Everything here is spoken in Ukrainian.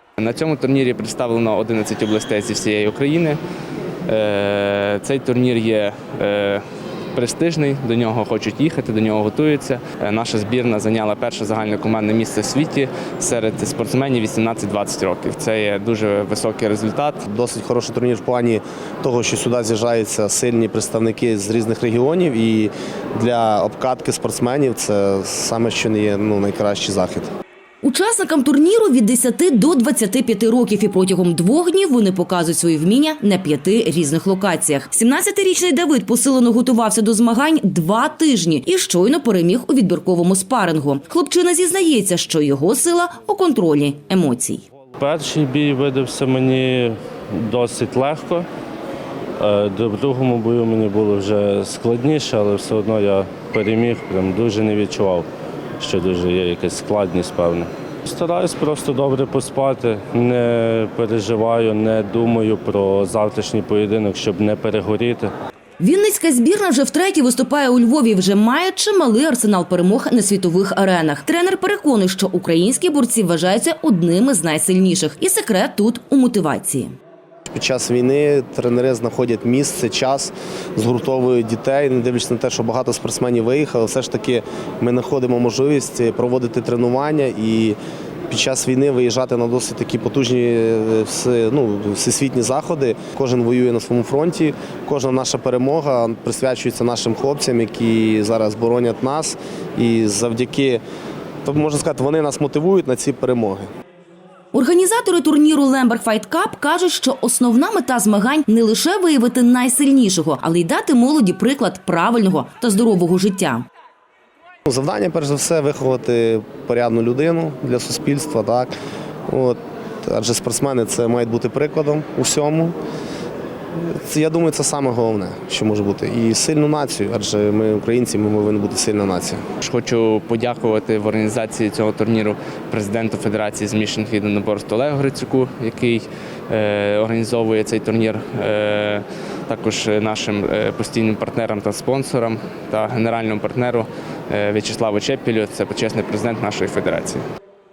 На цьому турнірі представлено 11 областей зі всієї України. Е, Цей турнір є е, престижний, до нього хочуть їхати, до нього готуються. Е, Наша збірна зайняла перше загальне командне місце в світі серед спортсменів 18-20 років. Це є дуже високий результат. Досить хороший турнір в плані того, що сюди з'їжджаються сильні представники з різних регіонів, і для обкатки спортсменів це саме що не є ну, найкращий захід. Учасникам турніру від 10 до 25 років і протягом двох днів вони показують свої вміння на п'яти різних локаціях. 17-річний Давид посилено готувався до змагань два тижні і щойно переміг у відбірковому спарингу. Хлопчина зізнається, що його сила у контролі емоцій. Перший бій видався мені досить легко. Е, До другому бою мені було вже складніше, але все одно я переміг, прям дуже не відчував, що дуже є якась складність певна. Стараюсь просто добре поспати, не переживаю, не думаю про завтрашній поєдинок, щоб не перегоріти. Вінницька збірна вже втретє виступає у Львові. Вже має чималий арсенал перемог на світових аренах. Тренер переконує, що українські борці вважаються одними з найсильніших, і секрет тут у мотивації. Під час війни тренери знаходять місце, час, згуртовують дітей, не дивлячись на те, що багато спортсменів виїхали, все ж таки ми знаходимо можливість проводити тренування і під час війни виїжджати на досить такі потужні е, ну, всесвітні заходи. Кожен воює на своєму фронті. Кожна наша перемога присвячується нашим хлопцям, які зараз боронять нас. І завдяки, можна сказати, вони нас мотивують на ці перемоги. Організатори турніру Лемберг Fight Cup кажуть, що основна мета змагань не лише виявити найсильнішого, але й дати молоді приклад правильного та здорового життя. Завдання, перш за все, виховати порядну людину для суспільства. Так? От. Адже спортсмени це мають бути прикладом у всьому. Це, я думаю, це саме головне, що може бути. І сильну націю, адже ми українці, ми повинні бути сильна нація. Хочу подякувати в організації цього турніру президенту Федерації змішаних єдиноборств Олегу Грицюку, який е, організовує цей турнір. Е, також нашим е, постійним партнерам та спонсорам та генеральному партнеру е, В'ячеславу Чепілю. Це почесний президент нашої федерації.